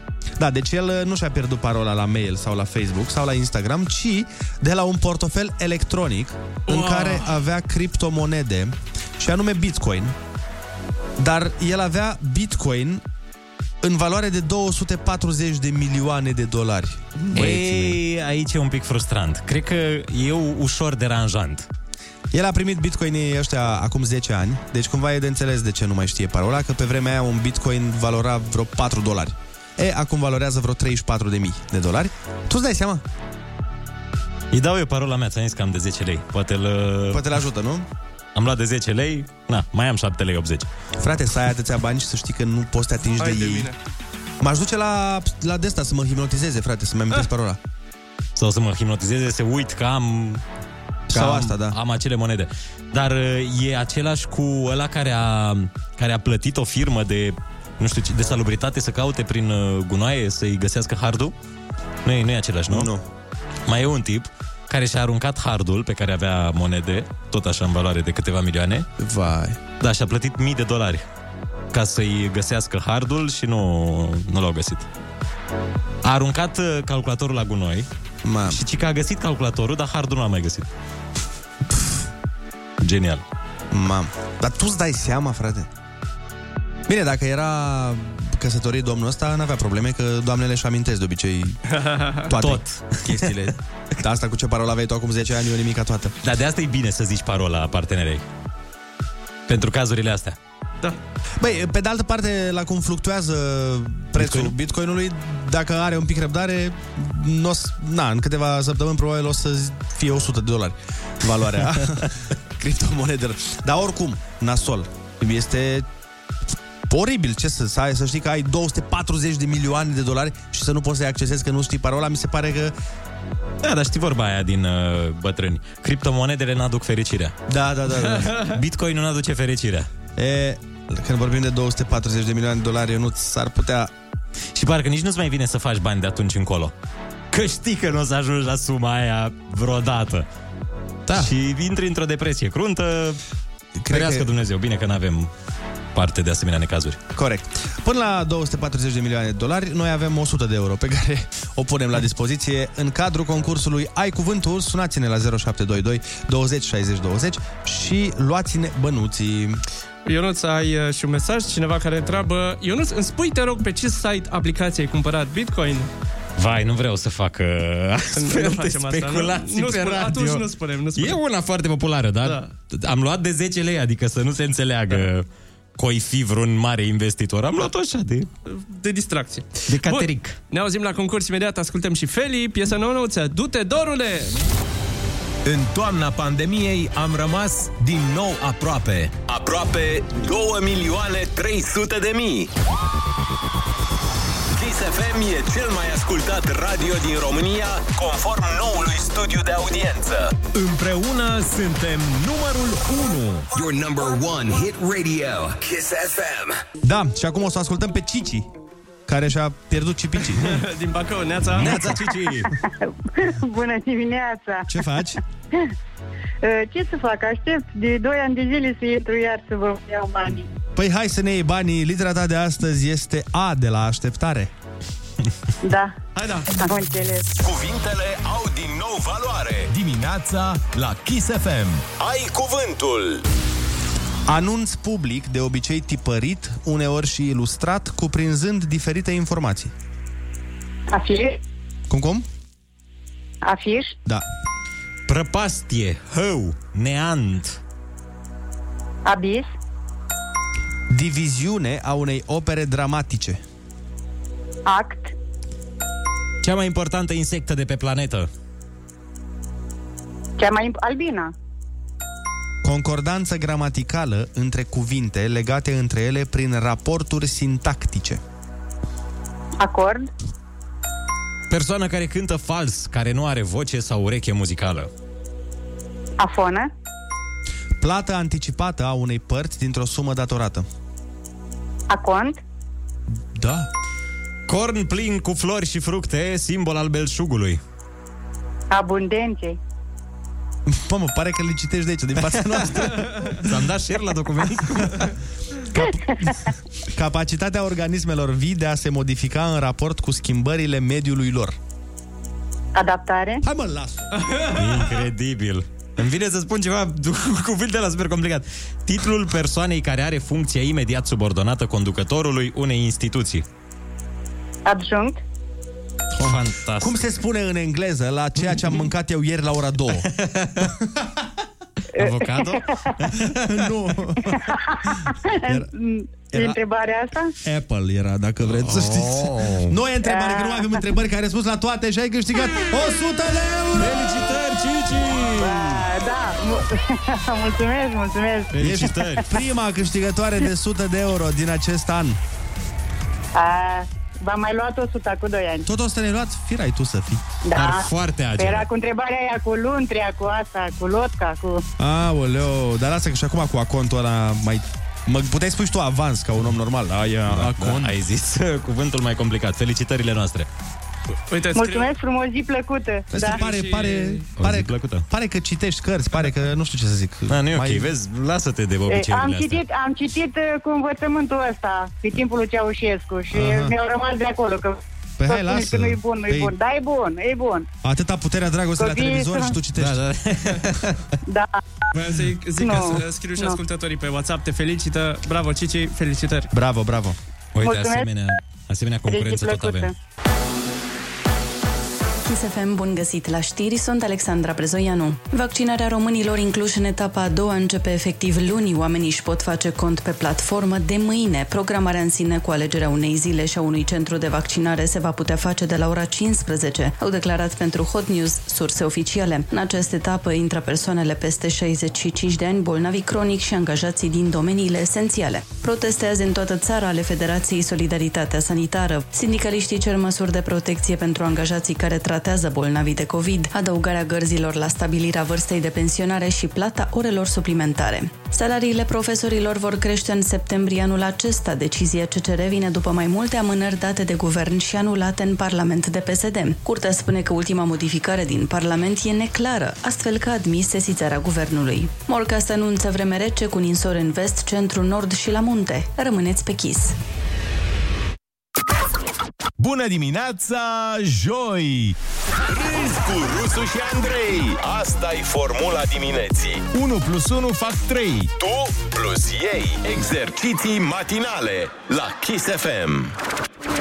Da, deci el uh, nu și-a pierdut parola la mail sau la Facebook sau la Instagram, ci de la un portofel electronic în care avea criptomonede și anume Bitcoin. Dar el avea Bitcoin în valoare de 240 de milioane de dolari. Ei, aici e un pic frustrant. Cred că e ușor deranjant. El a primit bitcoinii ăștia acum 10 ani, deci cumva e de înțeles de ce nu mai știe parola, că pe vremea aia un bitcoin valora vreo 4 dolari. E, acum valorează vreo 34 de mii de dolari. Tu îți dai seama? Îi dau eu parola mea, ți-am zis că am de 10 lei. Poate îl... Poate îl ajută, nu? Am luat de 10 lei, na, mai am 7 lei 80. Frate, să ai atâția bani și să știi că nu poți să te atingi de, ei. M-aș duce la, la desta să mă hipnotizeze, frate, să-mi amintesc parola. Ah. Sau să mă hipnotizeze, se uit că am... Că Sau am, asta, da. Am acele monede. Dar uh, e același cu ăla care a, care a plătit o firmă de, nu știu ce, de salubritate să caute prin uh, gunoaie să-i găsească hardul? Nu e, nu e același, nu? Nu. Mai e un tip care și-a aruncat hardul pe care avea monede, tot așa în valoare de câteva milioane. Vai. Da, și-a plătit mii de dolari ca să-i găsească hardul și nu, nu l-au găsit. A aruncat uh, calculatorul la gunoi Mam. și ci că a găsit calculatorul, dar hardul nu l-a mai găsit. Genial. Mam. Dar tu îți dai seama, frate? Bine, dacă era căsătorit domnul ăsta, n-avea probleme, că doamnele își amintesc de obicei toate Tot. chestiile. Dar asta cu ce parolă aveai tu acum 10 ani, eu nimica toată. Dar de asta e bine să zici parola partenerei. Pentru cazurile astea. Băi, pe de altă parte, la cum fluctuează prețul Bitcoin? bitcoinului, dacă are un pic răbdare, n o s- na, în câteva săptămâni probabil o să fie 100 de dolari valoarea criptomonedelor. Dar oricum, nasol, este oribil ce să, să, ai, să știi că ai 240 de milioane de dolari și să nu poți să-i accesezi că nu știi parola, mi se pare că Da, dar știi vorba aia din uh, bătrâni. Criptomonedele n-aduc fericirea. Da, da, da. da. Bitcoin nu aduce fericirea. E, când vorbim de 240 de milioane de dolari, nu s-ar putea... Și parcă nici nu-ți mai vine să faci bani de atunci încolo. Că știi că nu o să ajungi la suma aia vreodată. Da. Și intri într-o depresie cruntă. Crească că... Dumnezeu, bine că nu avem parte de asemenea necazuri. Corect. Până la 240 de milioane de dolari, noi avem 100 de euro pe care o punem la dispoziție în cadrul concursului Ai Cuvântul. Sunați-ne la 0722 20 60 20 și luați-ne bănuții. Ionuț, ai uh, și un mesaj, cineva care întreabă Ionuț, îmi spui, te rog, pe ce site, aplicație ai cumpărat Bitcoin? Vai, nu vreau să fac uh, astfel de facem asta, nu? speculații Nu pe spune- radio. atunci nu spunem, nu spunem. E una foarte populară, dar da. am luat de 10 lei, adică să nu se înțeleagă da. coi fi vreun mare investitor. Am luat-o așa de... De distracție. De cateric. Bun. Ne auzim la concurs imediat, ascultăm și Feli, piesa nouă Du-te, Dorule! În toamna pandemiei am rămas din nou aproape. Aproape 2 milioane 300 de mii. Kiss FM e cel mai ascultat radio din România, conform noului studiu de audiență. Împreună suntem numărul 1. Your number one hit radio, Kiss FM. Da, și acum o să ascultăm pe Cici, care și-a pierdut cipicii. Din Bacău, Neața. Neața Cici. Bună dimineața! Ce faci? Eh, Ce să fac? Aștept de 2 ani de zile să intru iar să vă iau banii. Păi hai să ne iei banii. Litera ta de astăzi este A de la așteptare. Da. Hai da. Am înțeles. Cuvintele au din nou valoare. Dimineața la Kiss FM. Ai cuvântul. Anunț public, de obicei tipărit, uneori și ilustrat, cuprinzând diferite informații. Afiș? Cum, cum? Afiș? Da. Prăpastie, hău, neant. Abis? Diviziune a unei opere dramatice. Act? Cea mai importantă insectă de pe planetă. Cea mai... imp- Albina? Concordanță gramaticală între cuvinte legate între ele prin raporturi sintactice. Acord? Persoană care cântă fals, care nu are voce sau ureche muzicală. Afonă? Plată anticipată a unei părți dintr-o sumă datorată. Acont? Da. Corn plin cu flori și fructe, simbol al belșugului. Abundenței? Pă, mă, pare că le citești de aici, din fața noastră. Ți-am dat share la document. Capacitatea organismelor vii de a se modifica în raport cu schimbările mediului lor. Adaptare? Hai mă, las! Incredibil. Îmi vine să spun ceva cu cuvinte la super complicat. Titlul persoanei care are funcția imediat subordonată conducătorului unei instituții. Adjunct? Fantastic. Cum se spune în engleză la ceea ce am mâncat eu ieri la ora 2? Avocado? nu. Era, era- Întrebarea asta? Apple era, dacă vreți oh. să știți. Nu e întrebare, că nu mai avem întrebări, care ai răspuns la toate și ai câștigat 100 de euro! Felicitări, Cici! Da, mu- mulțumesc, mulțumesc. Ești prima câștigătoare de 100 de euro din acest an. A, v-am mai luat 100 cu 2 ani. Tot 100 ne luați? Firai tu să fii. Da. Era cu întrebarea aia cu luntrea, cu asta, cu lotca, cu... Aoleo, dar lasă că și acum cu acontul ăla mai... Mă puteai spui și tu avans ca un om normal. Ai uh, acont. da, Ai zis cuvântul mai complicat. Felicitările noastre. Uite, Mulțumesc frumos, zi plăcută. Da. Asta Păi Da. pare, pare, pare, pare că citești cărți, pare că nu știu ce să zic. Da, nu e ok, vezi, lasă-te de E, am obiceiurile astea. citit, am citit uh, cu învățământul ăsta, pe timpul lui Ceaușescu și Aha. Aha. mi-au rămas de acolo că Păi tot hai, spuneți lasă. că nu-i bun, nu-i Păi- bun. Da, e bun, e bun. Atâta puterea dragostei la Copiii televizor sunt- și tu citești. Da, da. Da. Vreau să zic no. Nu, că să scriu și nu. ascultătorii pe WhatsApp, te felicită. Bravo, Cici, felicitări. Bravo, bravo. Uite, Mulțumesc. asemenea, asemenea concurență tot avem. Chisefem, bun găsit la știri, sunt Alexandra Prezoianu. Vaccinarea românilor incluși în etapa a doua începe efectiv luni. Oamenii își pot face cont pe platformă de mâine. Programarea în sine cu alegerea unei zile și a unui centru de vaccinare se va putea face de la ora 15, au declarat pentru Hot News surse oficiale. În această etapă intră persoanele peste 65 de ani, bolnavi cronic și angajații din domeniile esențiale. Protestează în toată țara ale Federației Solidaritatea Sanitară. Sindicaliștii cer măsuri de protecție pentru angajații care tratează bolnavii de COVID, adăugarea gărzilor la stabilirea vârstei de pensionare și plata orelor suplimentare. Salariile profesorilor vor crește în septembrie anul acesta. Decizia CCR vine după mai multe amânări date de guvern și anulate în Parlament de PSD. Curtea spune că ultima modificare din Parlament e neclară, astfel că a admis sesizarea guvernului. Morcast anunță vreme rece cu ninsori în vest, centru, nord și la munte. Rămâneți pe chis! Bună dimineața, joi! Râzi cu Rusu și Andrei. asta e formula dimineții. 1 plus 1 fac 3. Tu plus ei. Exerciții matinale la Kiss FM.